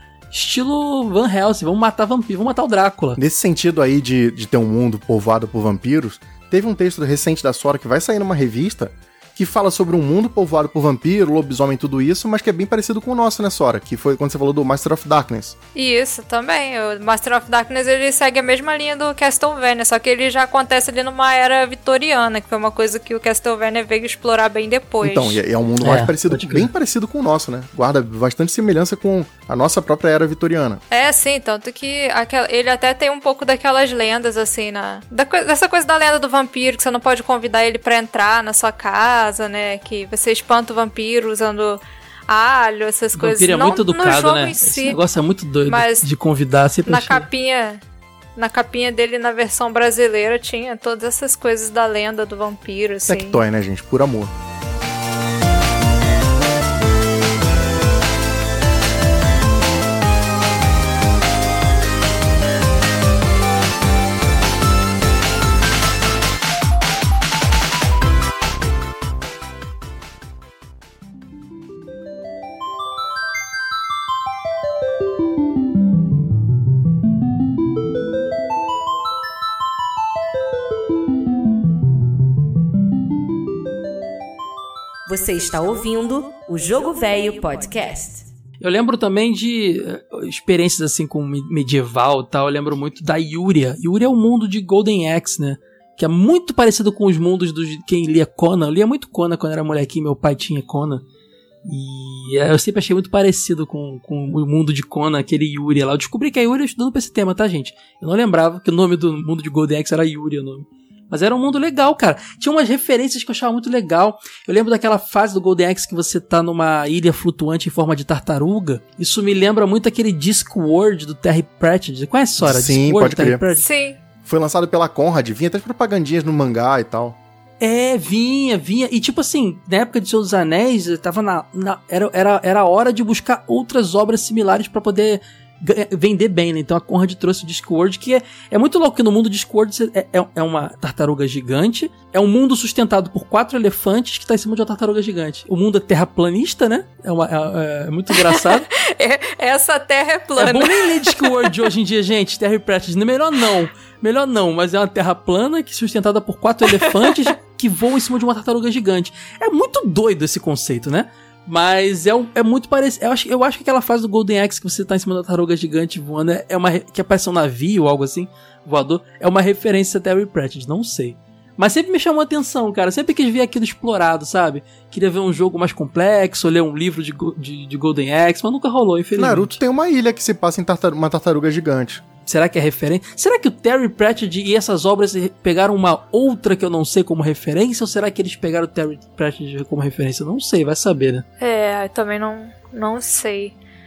estilo Van Helsing, vamos matar vampiro, vamos matar o Drácula. Nesse sentido aí de, de ter um mundo povoado por vampiros, teve um texto recente da Sora que vai sair numa revista que fala sobre um mundo povoado por vampiro, lobisomem, tudo isso, mas que é bem parecido com o nosso, né, Sora? Que foi quando você falou do Master of Darkness. Isso, também. O Master of Darkness ele segue a mesma linha do Castlevania, só que ele já acontece ali numa era vitoriana, que foi uma coisa que o Castlevania veio explorar bem depois. Então, e é um mundo mais É, parecido, bem parecido com o nosso, né? Guarda bastante semelhança com a nossa própria era vitoriana. É, sim, tanto que aquela- ele até tem um pouco daquelas lendas, assim, na. da dessa coisa da lenda do vampiro, que você não pode convidar ele pra entrar na sua casa, né? Que você espanta o vampiro usando alho, essas O coisas. vampiro é não muito no educado, jogo né? em Esse si, negócio é muito doido mas de convidar sempre na achei. capinha. Na capinha dele, na versão brasileira, tinha todas essas coisas da lenda do vampiro, assim. Tectoy, né, gente? Por amor. Você está ouvindo o Jogo Velho Podcast. Eu lembro também de eh, experiências assim com me- medieval e tal. Eu lembro muito da Yuria. Yuria é o mundo de Golden Axe, né? Que é muito parecido com os mundos de quem lia Conan. Eu lia muito Conan quando era molequinho, meu pai tinha Conan. E eh, eu sempre achei muito parecido com, com o mundo de Conan, aquele Yuria lá. Eu descobri que a Yuria estudando pra esse tema, tá, gente? Eu não lembrava que o nome do mundo de Golden Axe era Yuria o nome. Mas era um mundo legal, cara. Tinha umas referências que eu achava muito legal. Eu lembro daquela fase do Golden Axe que você tá numa ilha flutuante em forma de tartaruga. Isso me lembra muito aquele Discworld do Terry Pratchett. Você conhece, Sora? Sim, Discworld pode do Terry crer. Pratchett? Sim. Foi lançado pela Conrad, vinha até as propagandinhas no mangá e tal. É, vinha, vinha. E tipo assim, na época de Senhor dos Anéis, tava na, na- era, era, era a hora de buscar outras obras similares pra poder vender bem, né? Então a Conrad trouxe o Discworld, que é, é muito louco que no mundo Discworld é, é, é uma tartaruga gigante, é um mundo sustentado por quatro elefantes que tá em cima de uma tartaruga gigante. O mundo é terraplanista, né? É, uma, é, é muito engraçado. É- essa terra é plana. É bom nem ler Discworld hoje em dia, gente. Terry Pratchett. Não, Melhor não. Melhor não, mas é uma terra plana que sustentada por quatro elefantes que voam em cima de uma tartaruga gigante. É muito doido esse conceito, né? Mas é, é muito parecido. Eu acho, eu acho que aquela fase do Golden Axe que você tá em cima da tartaruga gigante voando é uma. que aparece um navio ou algo assim, voador, é uma referência a Terry Pratchett, não sei. Mas sempre me chamou a atenção, cara. Sempre quis ver aquilo explorado, sabe? Queria ver um jogo mais complexo, ler um livro de, de, de Golden Axe, mas nunca rolou, infelizmente. Naruto tem uma ilha que se passa em tartar- uma tartaruga gigante. Será que é referência? Será que o Terry Pratchett e essas obras pegaram uma outra que eu não sei como referência? Ou será que eles pegaram o Terry Pratchett como referência? Não sei, vai saber, né? É, eu também não, não sei.